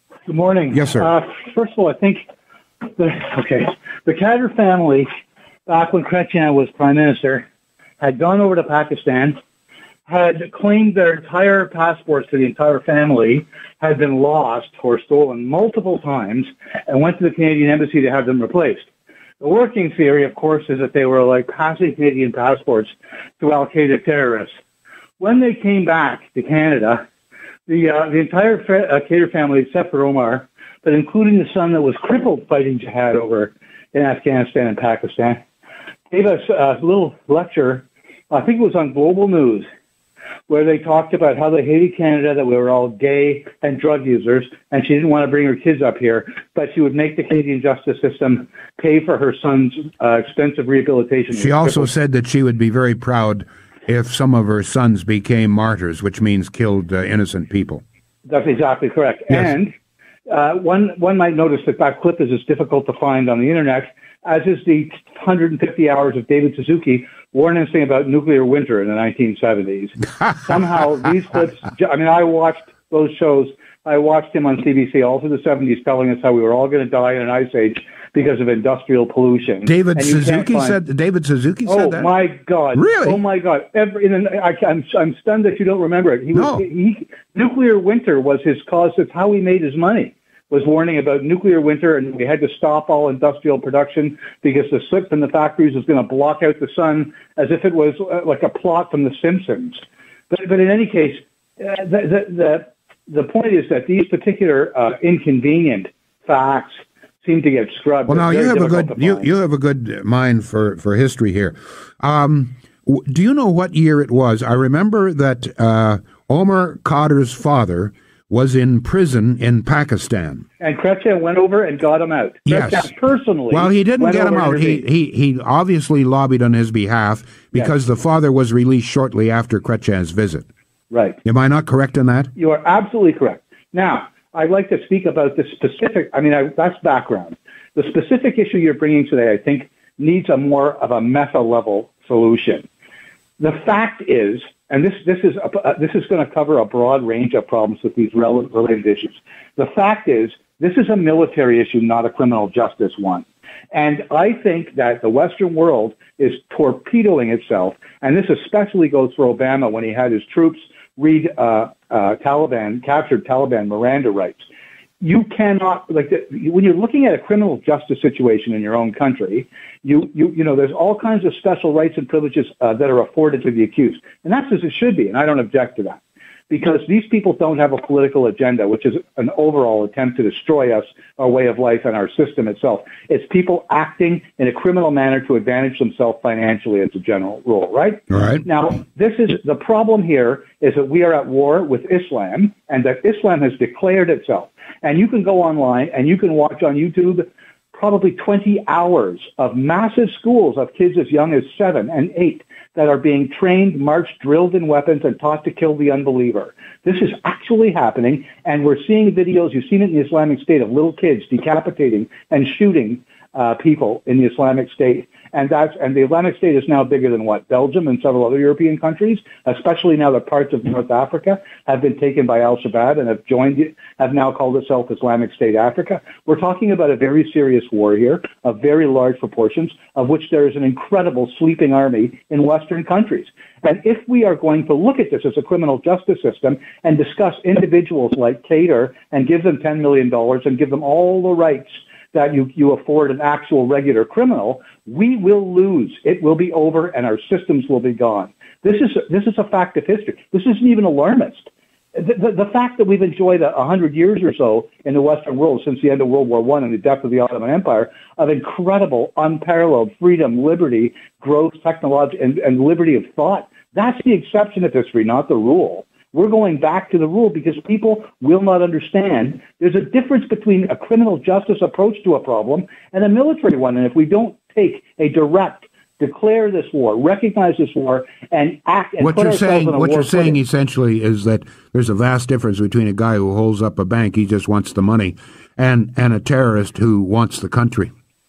Good morning. Yes, sir. Uh, first of all, I think the, okay, the Khadr family, back when Chrétien was prime minister, had gone over to Pakistan, had claimed their entire passports to the entire family had been lost or stolen multiple times, and went to the Canadian embassy to have them replaced. The working theory, of course, is that they were like passing Canadian passports to Al Qaeda terrorists. When they came back to Canada, the uh, the entire fa- uh, Khadr family, except for Omar, but including the son that was crippled fighting jihad over in Afghanistan and Pakistan, gave us a little lecture. I think it was on Global News where they talked about how they hated Canada, that we were all gay and drug users, and she didn't want to bring her kids up here, but she would make the Canadian justice system pay for her son's uh, expensive rehabilitation. She also said that she would be very proud if some of her sons became martyrs, which means killed uh, innocent people. That's exactly correct. Yes. And uh, one one might notice that that clip is as difficult to find on the internet as is the 150 hours of David Suzuki warning us about nuclear winter in the 1970s. Somehow these clips, I mean, I watched those shows. I watched him on CBC all through the 70s telling us how we were all going to die in an ice age because of industrial pollution. David And you can't Suzuki find- said. David Suzuki Oh said that. my God! Really? Oh my God! Every, and I, I'm I'm stunned that you don't remember it. He was No. he, nuclear winter was his cause. That's how he made his money. Was warning about nuclear winter, and we had to stop all industrial production because the soot from the factories was going to block out the sun, as if it was uh, like a plot from The Simpsons. But but in any case, uh, the, the the the point is that these particular uh, inconvenient facts seem to get scrubbed. Well, now you have a good you, you have a good mind for for history here. Um, w- do you know what year it was? I remember that uh, Omar Khadr's father was in prison in Pakistan. And Chrétien went over and got him out. Yes. Chrétien personally. Well, he didn't get him out. He, he he obviously lobbied on his behalf because the father was released shortly after Chrétien's visit. right. Am I not correct in that? You are absolutely correct. Now, I'd like to speak about the specific. I mean, I, that's background. The specific issue you're bringing today, I think, needs a more of a meta level solution. The fact is, and this this is a, uh, this is going to cover a broad range of problems with these rel- related issues. The fact is, this is a military issue, not a criminal justice one. And I think that the Western world is torpedoing itself, and this especially goes for Obama when he had his troops read uh, uh, Taliban, captured Taliban Miranda rights. You cannot, like, the, when you're looking at a criminal justice situation in your own country, you, you, you know, there's all kinds of special rights and privileges uh, that are afforded to the accused. And that's as it should be, and I don't object to that because these people don't have a political agenda, which is an overall attempt to destroy us, our way of life, and our system itself. It's people acting in a criminal manner to advantage themselves financially as a general rule, right? All right. Now, this is the problem here is that we are at war with Islam and that Islam has declared itself. And you can go online and you can watch on YouTube probably 20 hours of massive schools of kids as young as seven and eight that are being trained, marched, drilled in weapons, and taught to kill the unbeliever. This is actually happening, and we're seeing videos. You've seen it in the Islamic State of little kids decapitating and shooting uh, people in the Islamic State. And that's and the Islamic State is now bigger than what Belgium and several other European countries, especially now that parts of North Africa have been taken by Al Shabaab and have joined have now called itself Islamic State Africa. We're talking about a very serious war here of very large proportions, of which there is an incredible sleeping army in Western countries. And if we are going to look at this as a criminal justice system and discuss individuals like Khadr and give them $10 million and give them all the rights that you, you afford an actual regular criminal, we will lose. It will be over and our systems will be gone. This is, this is a fact of history. This isn't even alarmist. The, the, the fact that we've enjoyed a, a hundred years or so in the Western world since the end of World War One and the death of the Ottoman Empire of incredible, unparalleled freedom, liberty, growth, technology, and, and liberty of thought, that's the exception of history, not the rule. We're going back to the rule because people will not understand. There's a difference between a criminal justice approach to a problem and a military one. And if we don't take a direct, declare this war, recognize this war, and act and What you're saying, what you're saying footing- essentially is that there's a vast difference between a guy who holds up a bank, he just wants the money, and and a terrorist who wants the country.